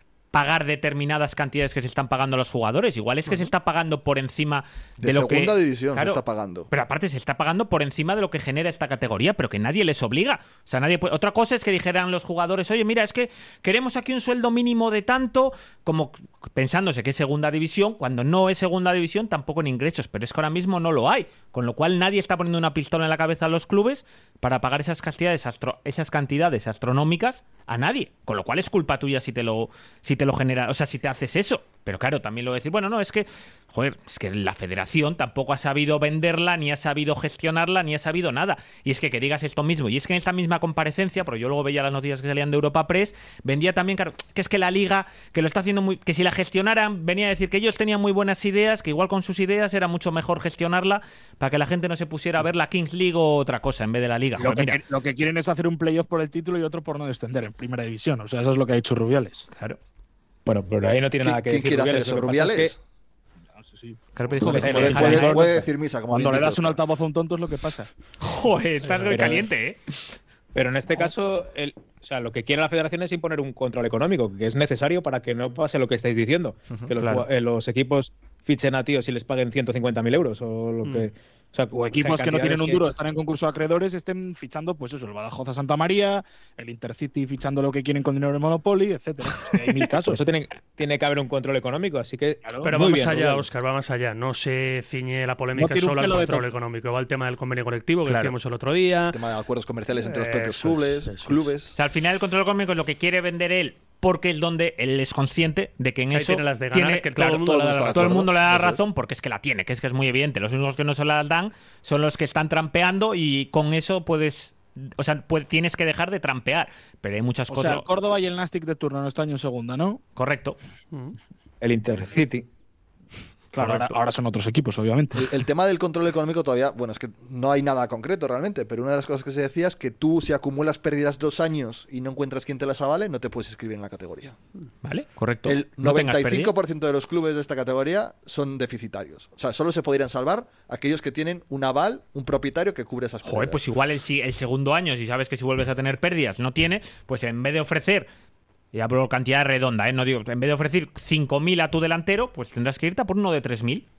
pagar determinadas cantidades que se están pagando a los jugadores. Igual es que se está pagando por encima de, De, lo que... segunda división Claro, se está pagando. pero aparte se está pagando por encima de lo que genera esta categoría, pero que nadie les obliga. O sea, nadie puede- Otra cosa es que dijeran los jugadores, oye, mira, es que queremos aquí un sueldo mínimo de tanto, como pensándose que es segunda división, cuando no es segunda división, tampoco en ingresos, pero es que ahora mismo no lo hay. Con lo cual nadie está poniendo una pistola en la cabeza a los clubes para pagar esas cantidades, astro- esas cantidades astronómicas a nadie. Con lo cual es culpa tuya si te lo, si te lo genera, o sea, si te haces eso. Pero claro, también lo voy a decir, bueno, no, es que, joder, es que la federación tampoco ha sabido venderla, ni ha sabido gestionarla, ni ha sabido nada. Y es que que digas esto mismo. Y es que en esta misma comparecencia, porque yo luego veía las noticias que salían de Europa Press, vendía también, claro, que es que la liga, que lo está haciendo muy, que si la gestionaran, venía a decir que ellos tenían muy buenas ideas, que igual con sus ideas era mucho mejor gestionarla para que la gente no se pusiera a ver la Kings League o otra cosa en vez de la liga. Lo Joder, que, mira. lo que quieren es hacer un playoff por el título y otro por no descender en primera división. O sea, eso es lo que ha dicho Rubiales. Claro. Bueno, pero ahí no tiene ¿Qui- nada que ¿Quién decir. quiere hacer Rubiales. eso? Lo que pasa es que- ¿Rubiales? Claro, pero dijo Puede, que- puede- puede- puede decir misa, como Cuando bien le das dice un Óscar. altavoz a un tonto es lo que pasa. Joder, estás muy Pero- caliente, ¿eh? Pero en este Ah. caso, el, o sea, lo que quiere la federación es Mm, imponer un control económico, que es necesario para que no pase lo que estáis diciendo, que los, Claro. jua- eh, los equipos fichen a tíos y les paguen 150.000 euros o Mm. lo que. O, sea, O equipos que no tienen un cantidades duro, están en concurso de acreedores, estén fichando, pues eso, el Badajoz a Santa María, el Intercity fichando lo que quieren con dinero en Monopoly, etcétera. Hay mil casos. Eso tiene, tiene que haber un control económico, así que. Pero muy vamos bien, allá, Rubén. Oscar, va más allá. No se ciñe la polémica No tiene un solo al pelo de control tonto. económico. Va el tema del convenio colectivo que Claro. decíamos el otro día. tema de acuerdos comerciales entre los Eso propios es, clubes, eso es. clubes. O sea, al final el control económico es lo que quiere vender él, porque es donde él es consciente de que en Ahí eso tiene las de ganar, que todo el mundo le da la está- razón. todo el mundo le da Eso es. razón, porque es que la tiene, que es que es muy evidente. Los únicos que no se la dan son los que están trampeando y con eso puedes, o sea, pues tienes que dejar de trampear. Pero hay muchas O sea, cosas. el Córdoba y el Nastic de turno no este año en segunda, ¿no? Correcto. El Intercity. Claro, ahora, ahora son otros equipos, obviamente. El, el tema del control económico todavía, bueno, es que no hay nada concreto realmente, pero una de las cosas que se decía es que tú si acumulas pérdidas dos años y no encuentras quien te las avale, no te puedes inscribir en la categoría. ¿Vale? Correcto. El No tengas pérdida. 95% de los clubes de esta categoría son deficitarios. O sea, solo se podrían salvar aquellos que tienen un aval, un propietario que cubre esas Joder, pérdidas. pues igual el, si- el segundo año, si sabes que si vuelves a tener pérdidas, no tiene, pues en vez de ofrecer, ya hablo cantidad redonda, ¿eh? no digo, en vez de ofrecer 5.000 a tu delantero, pues tendrás que irte a por uno de 3.000.